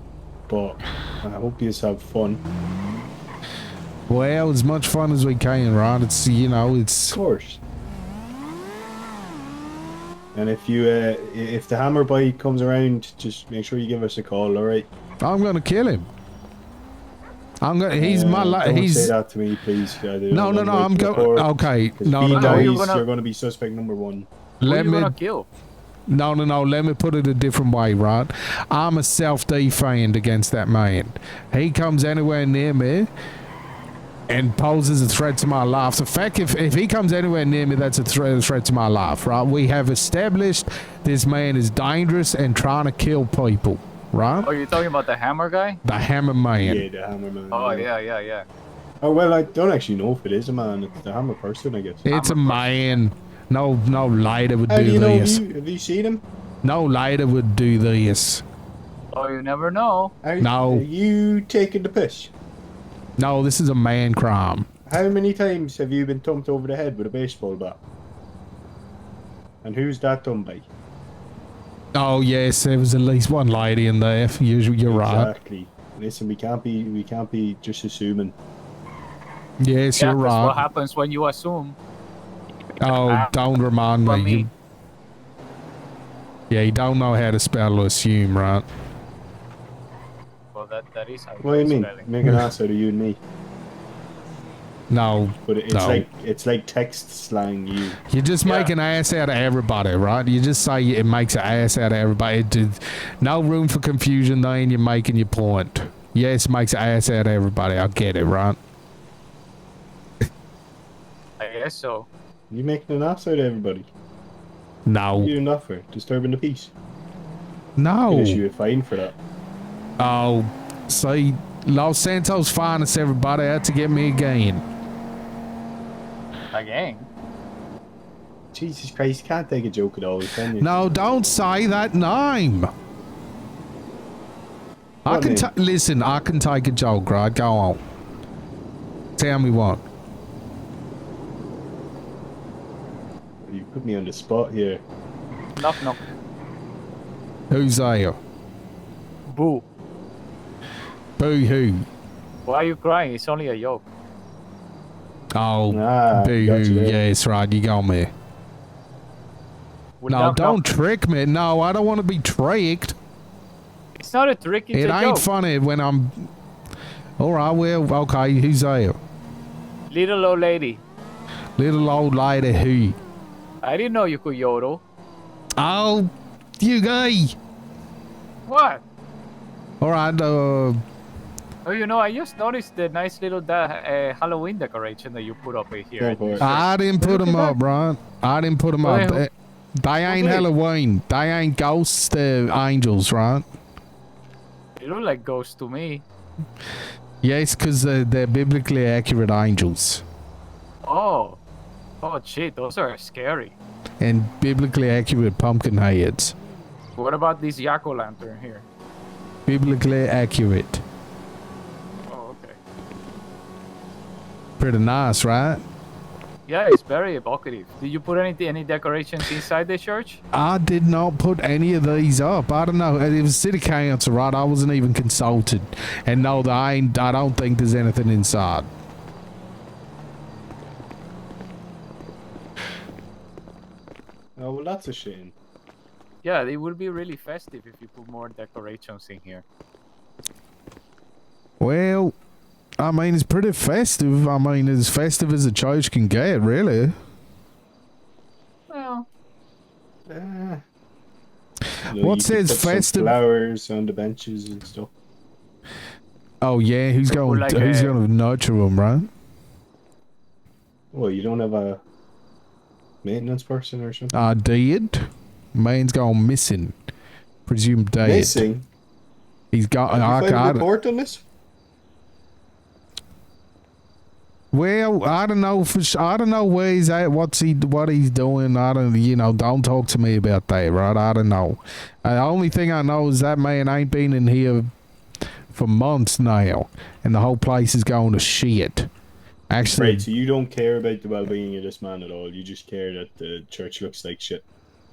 But I hope you have fun. Well, as much fun as we can, right? It's, you know, Of it's. course. And if you uh, i- if the hammer bite comes around, just make sure you give us a call. All right. I'm going to kill him. I'm going to. He's my. Um, Li- don't he's. say that to me, please. I do- No, I'm no, on no. the way I'm to the going. court. Okay. 'Cause No, if he no. dies, Who no. you you're gonna- going to be suspect number one. Let Let Who you me. gonna kill? No, no, no. Let me put it a different way, right? I'm a self defend against that man. He comes anywhere near me and poses a threat to my life. The fact if, if he comes anywhere near me, that's a threat, a threat to my life, right? We have established this man is dangerous and trying to kill people, right? Oh, you talking about the hammer guy? The hammer man. Yeah, the hammer man. Oh yeah, yeah, yeah. Oh well, I don't actually know if it is a man. It's the hammer person, I guess. It's a man. No, no lighter would How do do you know? Have this. you, have you seen him? No lighter would do this. Oh, you never know. How, No. Are you taking the piss? No, this is a man crime. How many times have you been thumped over the head with a baseball bat? And who's that done by? Oh yes, there was at least one lady in there. Usually, you're right. Exactly. Listen, we can't be we can't be just assuming. Yes, Yeah, you're that's what right. happens when you assume. Oh, don't remind For me. me. You, yeah, you don't know how to spell or assume, right? Well, that that is how What do you mean? spelling. Make an ass out of you and me. No, But it's No. like it's like text slang. You you just make Yeah. an ass out of everybody, right? You just say it makes an ass out of everybody. It did, no room for confusion. Then you're making your point. Yes, makes an ass out of everybody. I get it, right? I guess so. you making an ass out of everybody. No, You doing that for disturbing the peace. no. Could issue a fine for that. Oh, see, Los Santos finest everybody out to get me again. Again. Jesus Christ, you can't take a joke at all, can you? No, don't say that name. I What can name? ta- listen. I can take a joke, right? Go on. Tell me what. You put me on the spot here. Knock knock. Who's there? Boo. Boo hoo. Why are you crying? It's only a joke. Oh, Ah, boo got hoo. you there. Yes, right. You got me. Well, No, knock, knock. don't trick me. No, I don't want to be tricked. It's not a trick. It's it a ain't joke. funny when I'm. All right. Well, okay. Who's there? Little old lady. Little old lady who? I didn't know you could yodel. Oh, you guy. What? All right. Uh, Oh, you know, I just noticed the nice little da- uh, Halloween decoration that you put up Go here. for it. I didn't put Look at them up, that. right? I didn't put them up. Well, They, they ain't okay. Halloween. They ain't ghosts. They're angels, right? oh. It looked like ghosts to me. Yes, because they're, they're biblically accurate angels. Oh. Oh, shit. Those are scary. And biblically accurate pumpkin heads. What about this yak o' lantern here? Biblically accurate. Oh, okay. Pretty nice, right? Yeah, it's very evocative. Did you put any any decorations inside the church? I did not put any of these up. I don't know. It was city council, right? I wasn't even consulted. And no, I ain't. I don't think there's anything inside. Oh well, that's a shame. Yeah, it would be really festive if you put more decorations in here. Well, I mean, it's pretty festive. I mean, as festive as a church can get, really. Well, Ah. What could says put some festive- Flowers on the benches and stuff. Oh yeah, who's Or going? like who's a- going to nurture him, right? Well, you don't have a maintenance person or something. I did. Uh, Man's gone missing. Presumed dead. Missing. He's got. Did you I, find I, a report on this? well, I don't know for. su- I don't know where he's at. What's he? What he's doing? I don't. You know. Don't talk to me about that, right? I don't know. Uh, the only thing I know is that man ain't been in here for months now, and the whole place is going to shit. Actually, Right, so you don't care about the well-being of this man at all. You just care that the church looks like shit.